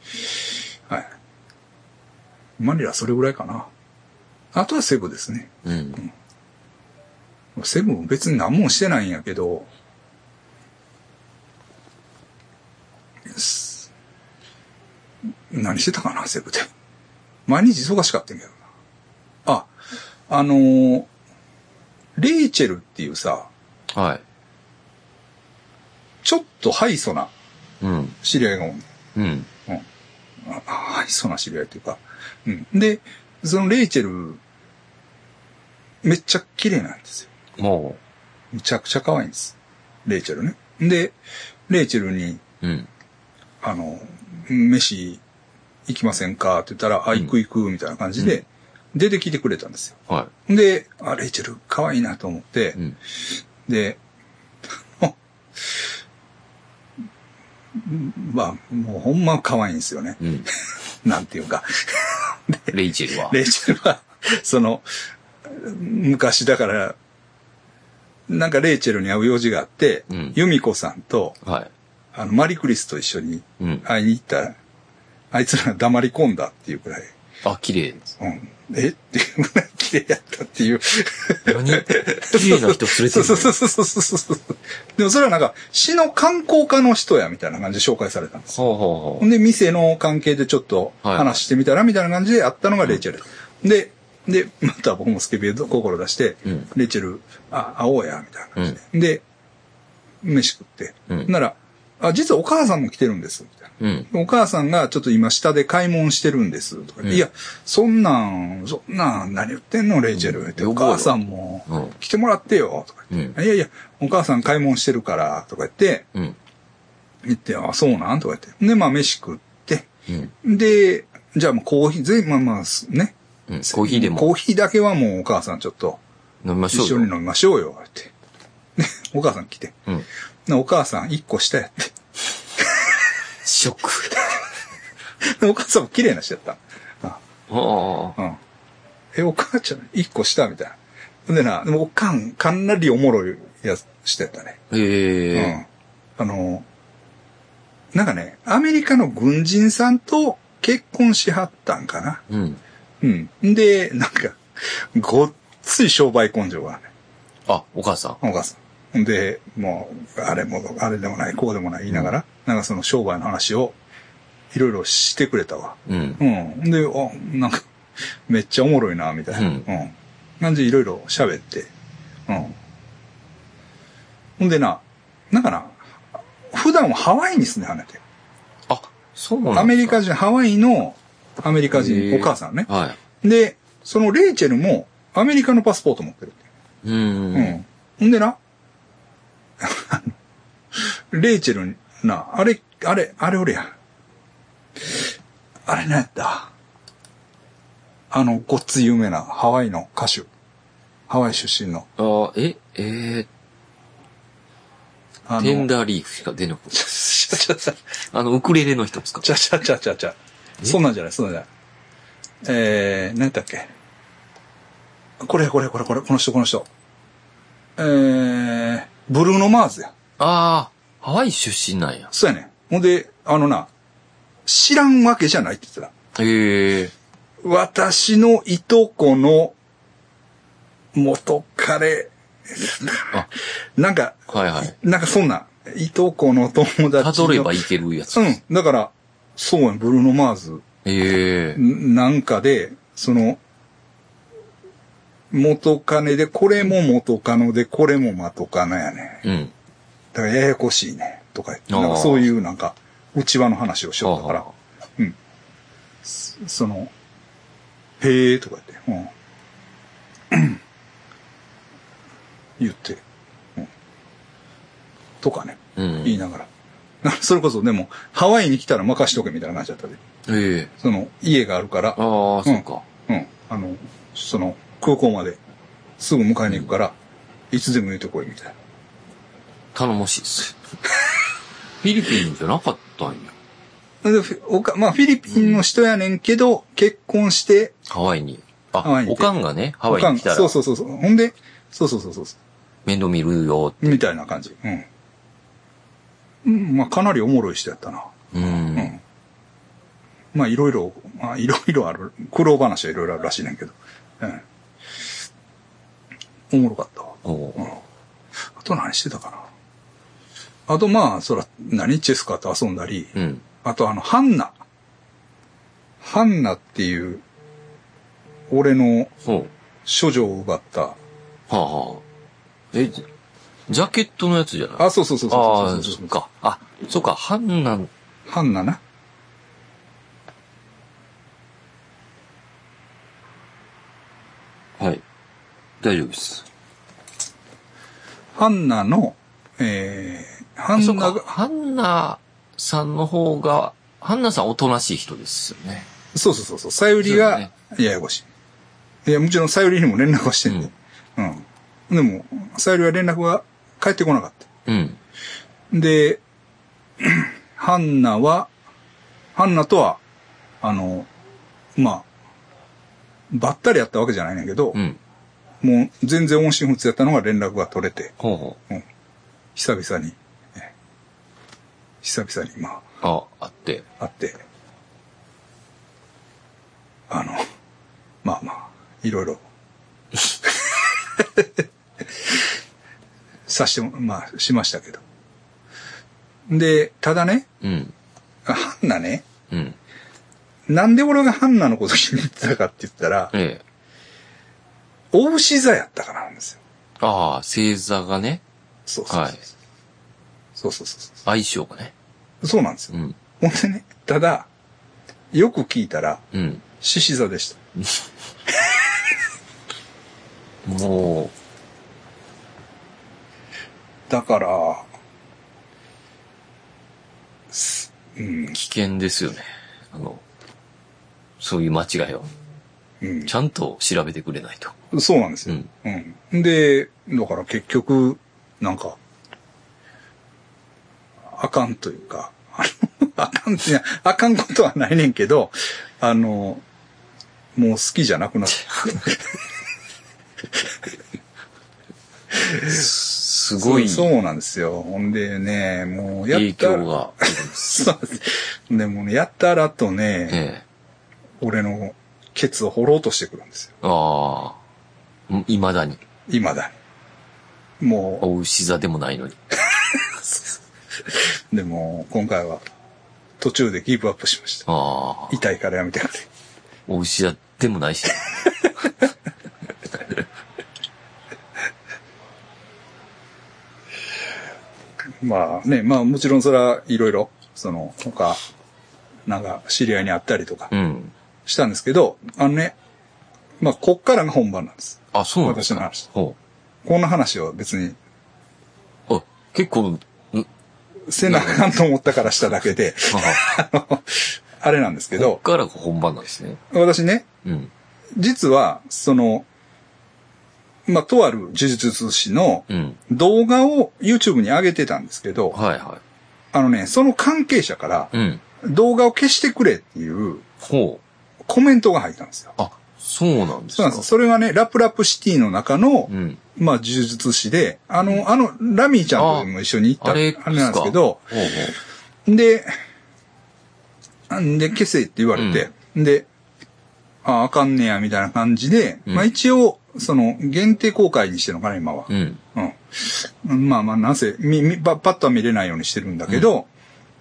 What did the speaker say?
マニラはそれぐらいかな。あとはセブですね。うん。セブも別に何もしてないんやけど、す何してたかな、セブで。毎日忙しかったんやけどな。あ、あのーレイチェルっていうさ、はちょっとハイソない。うん。知り合いがおんねんうん。あハイソな知り合いというか。うん。で、そのレイチェル、めっちゃ綺麗なんですよ。もむちゃくちゃ可愛いんです。レイチェルね。で、レイチェルに、う。うん。あの、飯行きませんかって言ったら、あ、うん行く行く、みたいな感じで、出てきてくれたんですよ。はで、あ、レイチェル、可愛いなと思ってい。う、ん。で、 あまあ、もうほんま可愛いんですよね。 うん。なんていうか。レイチェルは。レイチェルは、その、昔だから、なんかレイチェルに会う用事があって、うんユミコさんと、はあの、マリクリスと一緒にい。うん。会いに行ったら、あいつら黙り込んだっていうくらい、あ、綺麗です。うん、え っていうぐらい綺麗やったっていう。何綺麗な人連れてそうるそうそうそうそうそう。でもそれはなんか、市の観光課の人やみたいな感じで紹介されたんです。ほうほうほんで、店の関係でちょっとはい話してみたらみたいな感じであったのがレイチェル。で、で、また僕もスケベ心出して、うんレイチェル、あ、会おうや、みたいな感じで。で、飯食って。うんなら、あ、実はお母さんも来てるんです、みたいな。ほう。うん。お母さんがちょっと今下で買い物してるんですとか言って、うんいや、そんなん、そんなん、何言ってんの、レイチェル。ってうんお母さんもうん、来てもらってよ、とか言って、いやいや、お母さん買い物してるから、とか言って、うん。言って、あ、そうなんとか言って。で、まあ、飯食って、うん。で、じゃあもうコーヒー、全まあまあ、ね。うん。コーヒーでコもーヒーだけはもうお母さんちょっと、飲みまし一ょ緒うによ。飲みましょうよ、って。でお母さん来て。うん。でお母さん一個下やって。ショック。でお母さんも綺麗な人やった。ああ。うん。え、お母ちゃん、一個下みたいな。ほんでな、でもおかん、かなりおもろいやつしてたね。ええ。うん。あの、なんかね、アメリカの軍人さんと結婚しはったんかな。うん。うん。で、なんか、ごっつい商売根性があるね、あ、お母さん。お母さん。ほんで、もう、あれも、あれでもない、こうでもない言いながら、なんかその商売の話を、いろいろしてくれたわ。うん。うん。で、あ、なんか、めっちゃおもろいな、みたいな。ううんん。感じでいろいろ喋って。うん。ほんでな、なんかな、普段はハワイに住んではんねんて。あ、そうなんだアメリカ人、ハワイのアメリカへ人、ーお母さんね。はで、そのレイチェルもアメリカのパスポート持ってるって。い。うん。うん。ほんでな、 レイチェルにな、あれ、あれ、あれ俺や。あれなんやったあの、ごっつい有名なハワイの歌手。ハワイ出身の。あえ、えあー、テの、ンダーリーフしか出なくて。ちゃちゃちゃあの、ウクレレの人ですかちゃちゃちゃちゃちゃ。そんなんじゃない、そんなんじゃない。えー、何やったっけこれこれこれこれ、この人この人。えー、ブルーノ・マーズや。ああ、ハワイ出身なんや。そうやね。ほんで、あのな、知らんわけじゃないって言ってへえ。た。私のいとこの元彼、あ、なんか、はいはい。なんかそんな、いとこの友達の。たどればいけるやつ。うん。だから、そうやん、ブルーノ・マーズへえ。なんかで、その、元カネで、これも元カノで、これも元カノやね。うん。だからややこしいね。とか言って、あーなんかそういうなんか、内輪の話をしはよあったからは。その、へえとか言って、うん。うん 言って、うん。とかね、あうん。言いながら。 なそれこそでも、ハワイに来たら任しとけみたいな感じだったで。ええ。その、家があるから、ああ、そうか。うん。あの、その、空港まですぐ迎えに行くから、いつでも言うてこいみたいな。頼もしいっす。フィリピンじゃなかったんや。でフィおかまあ、フィリピンの人やねんけど、結婚して、ハワイに。ハワあイ、におかんがね、ハワイに来たそうらそうそうそう。ほんで、そうそうそうそうそう。面倒見るよ。みたいな感じ。うん。うん、まあ、かなりおもろい人やったな。う。うんん。まあ、いろいろ、まあ、いろいろある。苦労話はいろいろあるらしいねんけど。うん。おもろかったわ。おうん。うあと何してたかな。あと、まあ、そら、何チェスカーと遊んだり、うん。あと、あの、ハンナ。ハンナっていう、俺のおう処女を奪った。はあはあ。え、ジジャケットのやつじゃないあ、そうそうそうあそあ、うそうそそうっ。か。あ、そっか、ハンナ、ハンナな。はい。大丈夫です。ハンナの、えー、ハあそンうナかが、ハンナさんの方が、ハンナさんおとなしい人ですよね。そうそうそうそう、さゆりがそうややこしい。いや、もちろんさゆりにも連絡はしてんね、うん。でも、さゆりは連絡が返ってこなかった。うん。で、 ハンナは、ハンナとは、あの、まあ、ばったりやったわけじゃないねんだけど、うん。もう全然音信不通やったのが連絡が取れて、ほうほ久々に、え久々に、まう。あ、あって。あ、会って、あの、まあまあ、いろい ろ、さしても、まあ、しましたけど。で、ただね、うん。ハンナね、うん。なんで俺がハンナのこと気に入ってたかって言ったら、ええ。大牛座やったからなんですよ。ああ、星座がね、そうそうそう。はいそうそうそうそ相性がね。う。そうなんですよ。うん。ほんでね、ただ、よく聞いたら、うん。獅子座でした。もだから、すうんう、、危険ですよね。あの、そういう間違いを。ちうゃんと調べてくれないと。ん。そうなんですうよ。ん。うん。で、だから結局、なんか、あかんというか、 あのあかん、いや、あかんことはないねんけど、あの、もう好きじゃなくなった。すごいそうそうなんですよ。ほんでね、もうや影った響ら、が出るんです。そうなんです。でもね、やったらとね、ええ。俺のケツを掘ろうとしてくるんですよ。ああ。ん未だに。未だに。もう、お牛座でもないのに。でも、今回は、途中でギブアップしました。ああ。痛いからやめてくれ。お牛座でもないし。まあね、まあもちろんそれはいろいろ、その、他、なんか知り合いに会ったりとかうん。したんですけど、あのね、まあこっからが本番なんです。あ、そうなんですか。私の話ほこんな話は別にう。あ、結構、んせなあかんと思ったからしただけで、ああの、あれなんですけこっど、からが本番なんですね。私ね、うん。実は、その、まあとある呪術師のうん。動画を YouTube に上げてたんですけど、はいはあのね、その関係者からい。うん。動画を消してくれっていうほう。コメントが入ったんですよ。あ、そうなんですそうか。なんです。それがね、ラプラプシティの中の、うん。まあ、呪術師で、あの、あの、ラミーちゃんとも一緒に行った、ああれれなんですけど、ほうほで、んで、消せって言われて、で、あ、あかんねや、みたいな感じで、うんまあ一応、その、限定公開にしてるのかな、今はう。。うん。うん。まあまあ、なぜ、み、み、ばパッとは見れないようにしてるんだけど、